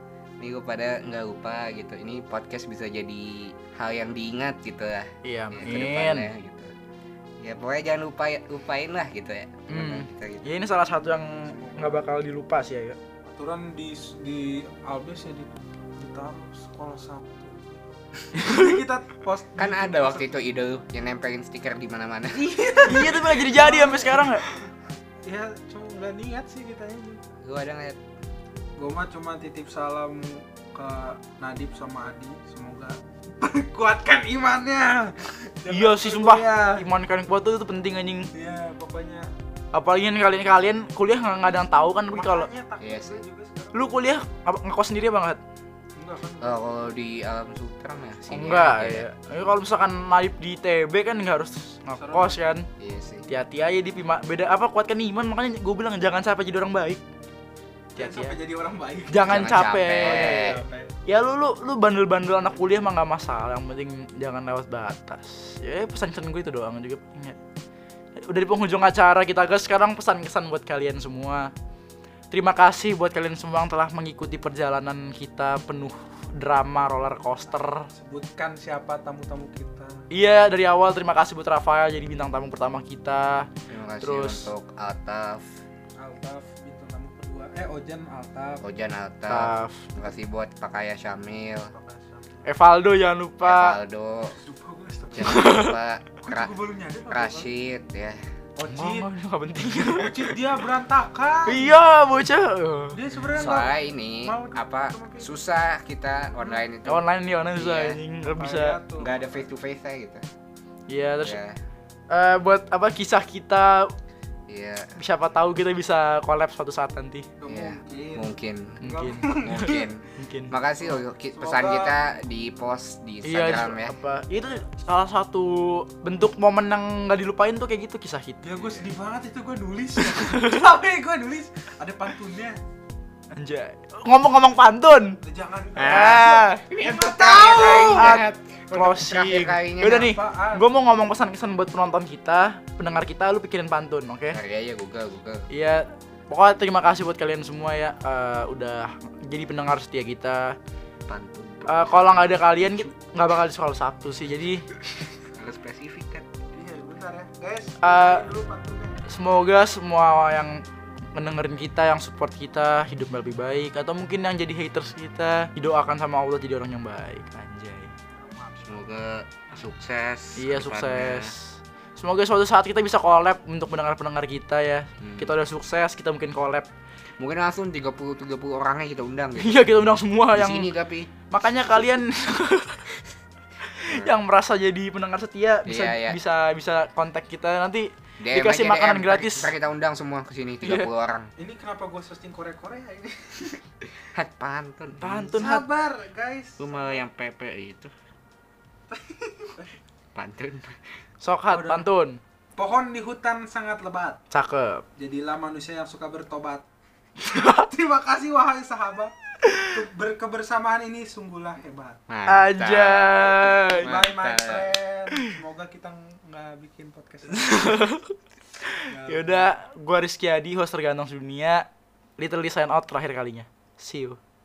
ini gue pada nggak lupa gitu ini podcast bisa jadi hal yang diingat gitu lah Iya, ya, amin. gitu ya pokoknya jangan lupa lupain lah gitu ya Hmm. Kita gitu. Ya ini salah satu yang nggak bakal dilupa sih ya. Aturan di di Albes ya di ditaruh sekolah Sabtu. Jadi kita post kan ada waktu itu ide lu yang nempelin stiker di mana-mana iya tapi nggak jadi-jadi sampai sekarang nggak. ya cuma nggak niat sih kita ini. lu ada nggak ya? Gua mah cuma titip salam ke Nadib sama Adi semoga kuatkan imannya. Jangan Iya sih takut sumpah. kuliah. Iman kalian kuat tuh itu penting anjing. Iya pokoknya. Apalagi yang kalian kalian kuliah nggak nggak ada yang tahu kan tapi kalau Makanya takut Iya gua sih. juga sekarang. lu kuliah apa ngekos sendiri apa nggak? Enggak kan? Oh, kalau di alam sutra mah Oh, sini enggak aja ya. Tapi kalau misalkan naib di TB kan nggak harus ngekos kan. iya sih Hati-hati aja di pima beda apa kuatkan iman makanya gue bilang jangan sampai jadi orang baik. Jangan Hati-hati sampai aja. jadi orang baik. Oh, iya, Jangan, Jangan capek. Oh, capek. Ya lu lu lu bandel-bandel anak kuliah mah nggak masalah, yang penting jangan lewat batas. Ya pesan-pesan gue itu doang juga. Ya. Udah di penghujung acara kita guys, sekarang pesan-kesan buat kalian semua. Terima kasih buat kalian semua yang telah mengikuti perjalanan kita penuh drama roller coaster. sebutkan siapa tamu-tamu kita Iya dari awal terima kasih buat Rafael jadi bintang tamu pertama kita. terima kasih Terus- untuk Altaf Altaf bintang tamu kedua eh Ojan Altaf Ojan Altaf Taf, terima kasih buat Pakaya Syamil Evaldo jangan lupa. Aldo Lupa gue astaga. jangan lupa Gue Ra- juga baru nyadar apa Rashid ya gue. Ojit Mama nggak penting. Ojit dia berantakan iya bocah. dia sebenarnya nggak- soalnya ini mau- apa mau- susah kita online itu Online nih online susah Iya. anjing nggak bisa. Kayak tuh. nggak ada face to face nya gitu Iya terus ya Eh, buat apa kisah kita iya siapa tahu kita bisa collab suatu saat nanti Nggak Iya. mungkin mungkin mungkin mungkin mungkin makasih loh ki- pesan Semoga- kita di post Iya, di Instagram ya apa itu salah satu bentuk momen yang nggak dilupain tuh kayak gitu kisah ya kita gue sedih banget itu gue nulis tapi gue nulis ada pantunnya anjay ngomong-ngomong pantun jangan Eh. ah ini tahu. Iya, banget closing Terakhir kalinya. udah nih Apaan? gue mau ngomong pesan-pesan buat penonton kita pendengar kita lu pikirin pantun oke cari aja Google Google Iya, pokoknya terima kasih buat kalian semua ya eh, udah jadi pendengar setia kita. pantun Eh, kalau nggak ada kalian kita nggak bakal di sekolah Sabtu sih. Jadi harus spesifik kan iya bentar ya guys Eh. dulu pantunnya Semoga semua yang mendengarin kita, yang support kita hidup lebih baik atau mungkin yang jadi haters kita didoakan sama Allah jadi orang yang baik. Anjay. semoga sukses kedepannya. Iya, sukses. Semoga suatu saat kita bisa collab untuk pendengar-pendengar kita ya. Hmm. Kita udah sukses, kita mungkin collab. mungkin langsung 30 30 orangnya kita undang gitu Iya, kita undang semua di yang sini tapi makanya kalian yang merasa jadi pendengar setia bisa Iya, iya. bisa bisa kontak kita nanti DM Dikasih aja, makanan DM. gratis. Iya. Ntar kita undang semua ke sini 30 orang ini kenapa gue searching Korea Korea ini hat pantun pantun hat. sabar guys Lu malah yang pepe itu. Pantun. Sok hat Udah. pantun. pohon di hutan sangat lebat Cakep. Jadilah manusia yang suka bertobat. Terima kasih wahai sahabat. Ke- ber- kebersamaan ini sungguhlah hebat. Mantap. Anjay. Bye my Mantap. friend. Semoga kita ng- nggak bikin podcast. ini. Ya udah, gua Rizky Adi, host tergantong dunia. Literally sign out terakhir kalinya. See you.